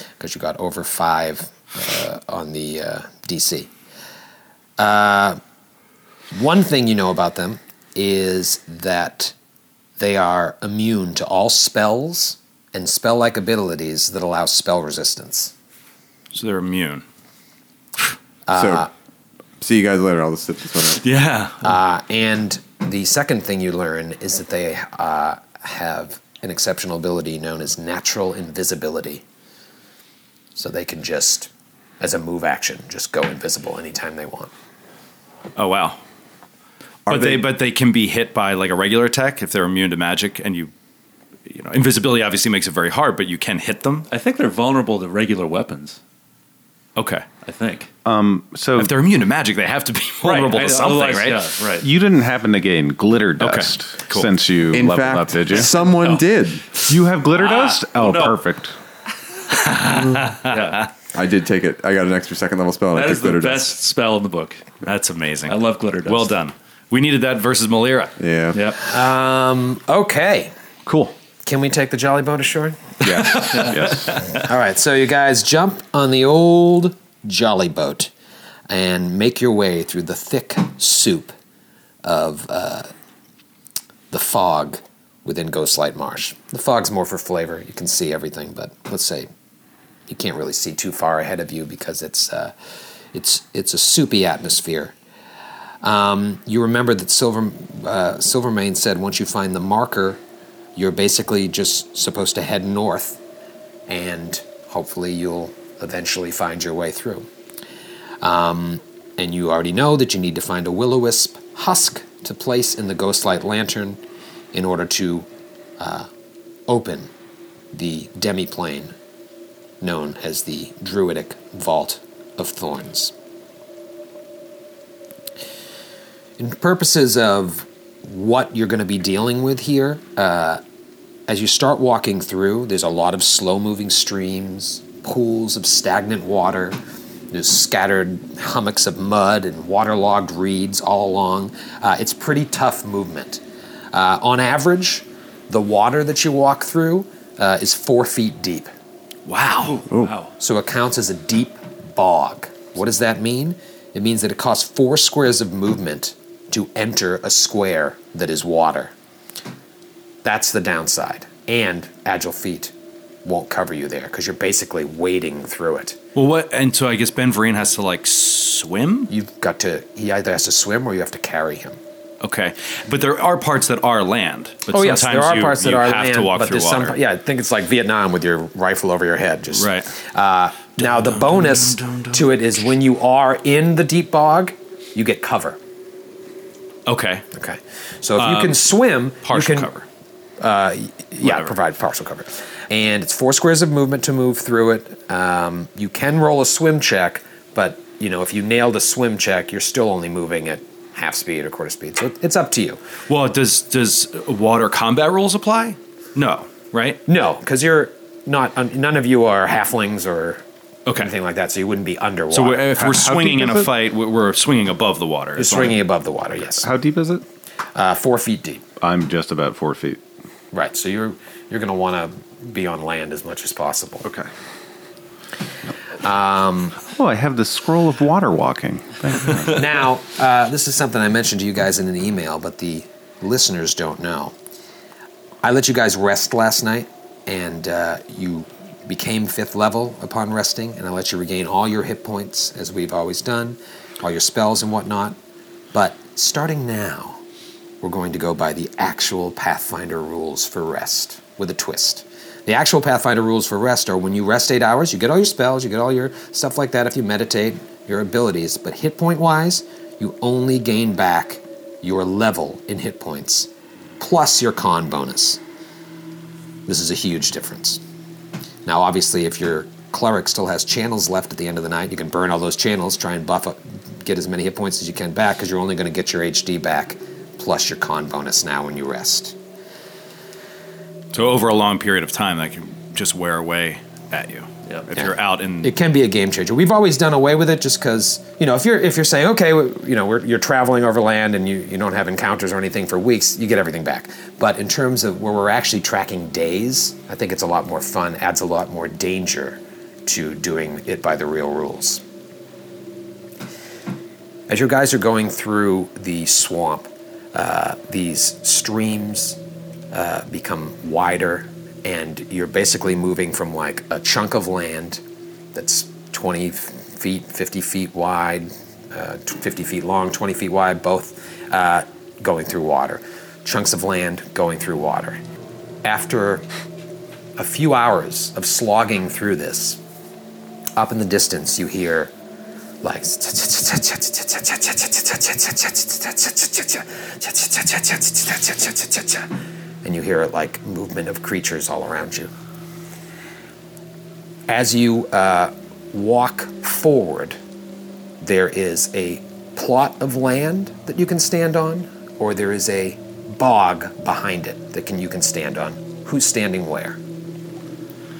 Because you got over five uh, on the uh, DC. Uh, one thing you know about them is that they are immune to all spells and spell-like abilities that allow spell resistance. so they're immune. so, see you guys later. I'll just sit this one out. Yeah. Uh, and the second thing you learn is that they uh, have an exceptional ability known as natural invisibility. So they can just, as a move action, just go invisible anytime they want. Oh wow. but they, but they can be hit by like a regular attack if they're immune to magic and you you know invisibility obviously makes it very hard but you can hit them. I think they're vulnerable to regular weapons. Okay. I think. Um, so if they're immune to magic, they have to be vulnerable I- to something, otherwise, right? yeah, right. You didn't happen to gain glitter dust cool. since you In leveled fact, up, did you? someone did. You have glitter dust? Oh, no. perfect. I did take it. I got an extra second level spell. And I That took is the glitter best dust. spell in the book. That's amazing. I love glitter dust. Well done. We needed that versus Malira. Yeah. Yep. Um, okay. Cool. Can we take the Jolly Boat ashore? Yes. yes. All right, so you guys jump on the old jolly boat and make your way through the thick soup of uh, the fog within Ghostlight Marsh. The fog's more for flavor. You can see everything, but let's say you can't really see too far ahead of you because it's uh, it's it's a soupy atmosphere. Um, you remember that Silver uh, Silvermane said once you find the marker, you're basically just supposed to head north and hopefully you'll eventually find your way through. Um, and you already know that you need to find a will o wisp husk to place in the ghostlight lantern in order to uh, open the demiplane known as the druidic vault of thorns. In purposes of what you're going to be dealing with here, uh, as you start walking through, there's a lot of slow moving streams, pools of stagnant water, there's scattered hummocks of mud and waterlogged reeds all along. Uh, it's pretty tough movement. Uh, on average, the water that you walk through uh, is four feet deep. Wow. Wow. So it counts as a deep bog. What does that mean? It means that it costs four squares of movement to enter a square that is water. That's the downside. And agile feet won't cover you there because you're basically wading through it. Well, what? And so I guess Ben Vereen has to like swim. You've got to. He either has to swim or you have to carry him. Okay, but there are parts that are land. But oh yes, sometimes there are you- parts that you are have land, to walk but through there's some- water. yeah, I think it's like Vietnam with your rifle over your head. Just right. Uh, now the bonus to it is when you are in the deep bog, you get cover. Okay. Okay. So if you Um, can swim, partial you can, cover. Uh, y- yeah, provide partial cover. And it's four squares of movement to move through it. Um, you can roll a swim check, but you know if you nail the swim check, you're still only moving at half speed or quarter speed. So it- it's up to you. Well, does does water combat rules apply? No, right? No, because you're not. Um, none of you are halflings or anything like that, so you wouldn't be underwater. So we're, if How- we're how swinging deep in is a it? fight, we're, we're swinging above the water. you're swinging above the water. Yes. How deep is it? Uh, four feet deep. I'm just about four feet. Right. So you're you're going to want to be on land as much as possible. Okay. Um, Oh, I have the scroll of water walking. now, uh, this is something I mentioned to you guys in an email, but the listeners don't know. I let you guys rest last night, and uh, you became fifth level upon resting, and I let you regain all your hit points, as we've always done, all your spells and whatnot. But starting now, we're going to go by the actual Pathfinder rules for rest with a twist. The actual Pathfinder rules for rest are when you rest eight hours, you get all your spells, you get all your stuff like that if you meditate, your abilities, but hit point wise, you only gain back your level in hit points plus your con bonus. This is a huge difference. Now, obviously, if your cleric still has channels left at the end of the night, you can burn all those channels, try and buff up, get as many hit points as you can back, because you're only going to get your HD back plus your con bonus now when you rest. So over a long period of time, that can just wear away at you. If you're out in It can be a game changer. We've always done away with it just because you know if you're if you're saying okay, w- you know we're, you're traveling over land and you you don't have encounters or anything for weeks, you get everything back. But in terms of where we're actually tracking days, I think it's a lot more fun. Adds a lot more danger to doing it by the real rules. As your guys are going through the swamp, uh, these streams uh, become wider, and you're basically moving from like a chunk of land that's 20 20 f- feet, 50 feet wide, uh, t- 50 feet long, 20 feet wide, both uh, going through water. Chunks of land going through water. After a few hours of slogging through this, up in the distance you hear like and you hear like movement of creatures all around you. As you uh, walk forward, there is a plot of land that you can stand on, or there is a bog behind it that can you can stand on. Who's standing where?